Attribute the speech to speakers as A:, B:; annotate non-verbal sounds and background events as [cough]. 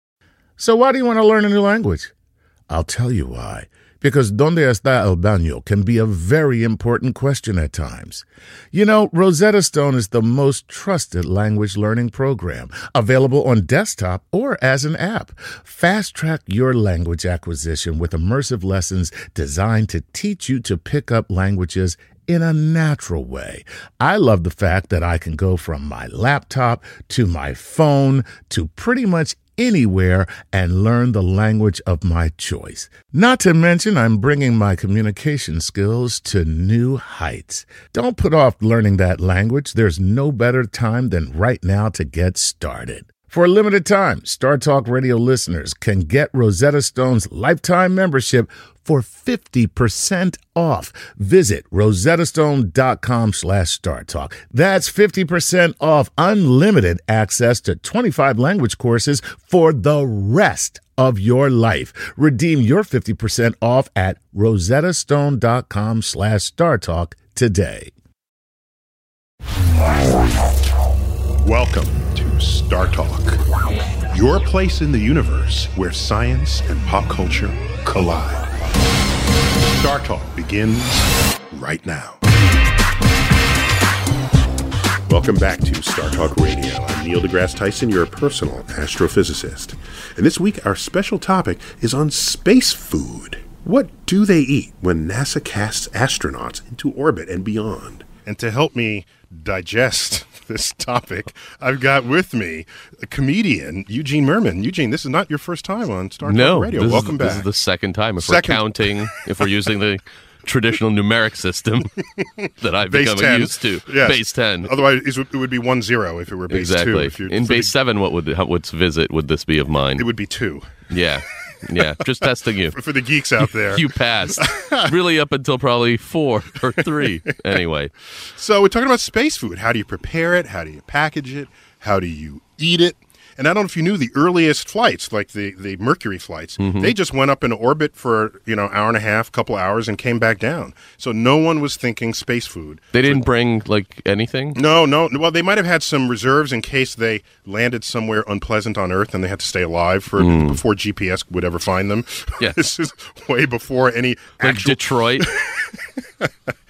A: So, why do you want to learn a new language? I'll tell you why. Because donde está el baño can be a very important question at times. You know, Rosetta Stone is the most trusted language learning program, available on desktop or as an app. Fast track your language acquisition with immersive lessons designed to teach you to pick up languages in a natural way. I love the fact that I can go from my laptop to my phone to pretty much anywhere and learn the language of my choice. Not to mention, I'm bringing my communication skills to new heights. Don't put off learning that language. There's no better time than right now to get started. For a limited time, Star Talk Radio listeners can get Rosetta Stone's lifetime membership for 50% off. Visit rosettastone.com slash startalk. That's 50% off unlimited access to 25 language courses for the rest of your life. Redeem your 50% off at rosettastone.com slash startalk today.
B: Welcome Star Talk, your place in the universe where science and pop culture collide. Star Talk begins right now. Welcome back to Star Talk Radio. I'm Neil deGrasse Tyson, your personal astrophysicist. And this week, our special topic is on space food. What do they eat when NASA casts astronauts into orbit and beyond? And to help me digest this topic, I've got with me a comedian, Eugene Mirman. Eugene, this is not your first time on Star Talk
C: no,
B: Radio. Welcome
C: is,
B: back.
C: This is the second time. If
B: Second.
C: we're counting, if we're using the traditional numeric system [laughs] that I've
B: Base
C: become
B: 10.
C: used to,
B: Yes.
C: base ten.
B: Otherwise, it would be one zero if it were base two.
C: exactly. In base seven, what would how, what's visit would this be of mine?
B: it would be two.
C: yeah, [laughs] yeah. Just testing you. [laughs]
B: For the geeks out there.
C: You passed. really, up until probably four or three. [laughs] Anyway,
B: So we're talking about space food. How do you prepare it? How do you package it? How do you eat it? And I don't know if you knew the earliest flights, like the, the Mercury flights,
C: Mm-hmm.
B: they just went up into orbit for, you know, hour and a half, couple hours and came back down. So no one was thinking space food.
C: they didn't bring like anything.
B: No, no. Well, they might have had some reserves in case they landed somewhere unpleasant on Earth and they had to stay alive for before GPS would ever find them.
C: Mm. Yeah. [laughs]
B: this is way before any
C: Like
B: actual
C: Detroit. [laughs] [laughs]